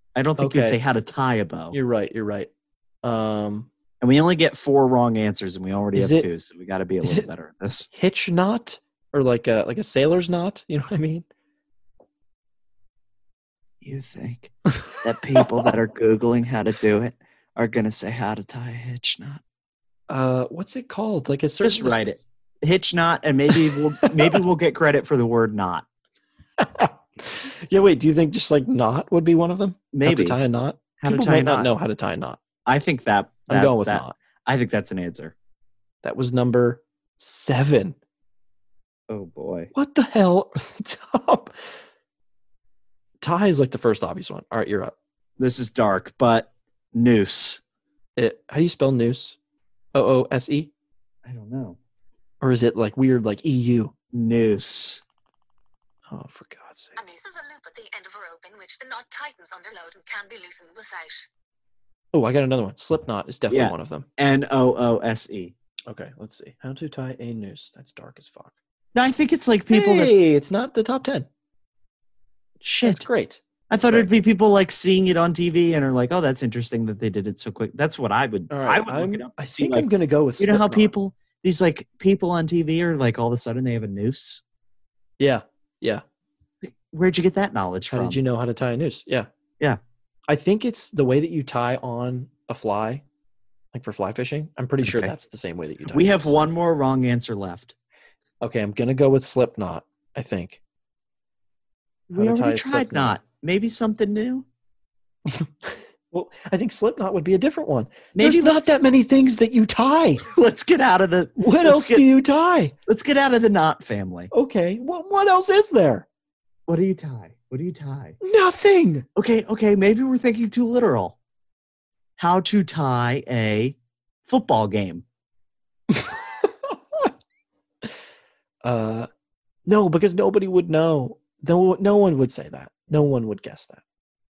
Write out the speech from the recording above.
I don't think you'd Okay. say how to tie a bow. you're right. You're right. Um, and we only get four wrong answers, and we already Is have it- two, so we got to be a is little it- better at this. hitch knot or like a like a sailor's knot. You know what I mean? You think that people that are googling how to do it are going to say how to tie a hitch knot? Uh, what's it called? Like a certain Just write it, hitch knot, and maybe we'll maybe we'll get credit for the word knot. yeah, wait. Do you think just like knot would be one of them? Maybe how to tie a knot. How to People tie might a knot. not know how to tie a knot. I think that, I'm that- going with that- knot. I think that's an answer. That was number seven. Oh boy. What the hell? are the Top tie is like the first obvious one. All right, you're up. This is dark, but noose. It, how do you spell noose? O O S E, I don't know. or is it like weird like E U? Noose. Oh, for God's sake! A noose is a loop at the end of a rope in which the knot tightens under load and can be loosened without. Oh, I got another one. Slipknot is definitely Yeah. one of them. N O O S E. Okay, let's see. How to tie a noose? That's dark as fuck. No, I think it's like people that hey, it's not the top ten. shit. That's great. I thought great. it'd be people like seeing it on TV and are like, "Oh, that's interesting that they did it so quick." That's what I would. All I right, would I'm- look it up. I to see, think like, I'm gonna go with. you know how Slipknot. people these like people on TV are like all of a sudden they have a noose. Yeah. Where'd you get that knowledge How from? did you know how to tie a noose? Yeah. Yeah. I think it's the way that you tie on a fly, like for fly fishing. I'm pretty sure Okay. that's the same way that you tie. we a have noose. one more wrong answer left. Okay, I'm gonna go with slip knot. I think. How we to tie already a tried slip knot. knot. Maybe something new. Well, I think slip knot would be a different one. Maybe There's not that many things that you tie. let's get out of the What Let's else get- do you tie? let's get out of the knot family. Okay. What what else is there? What do you tie? What do you tie? Nothing. Okay, okay, maybe we're thinking too literal. How to tie a football game. Uh, no, because nobody would know. No, no one would say that. No one would guess that.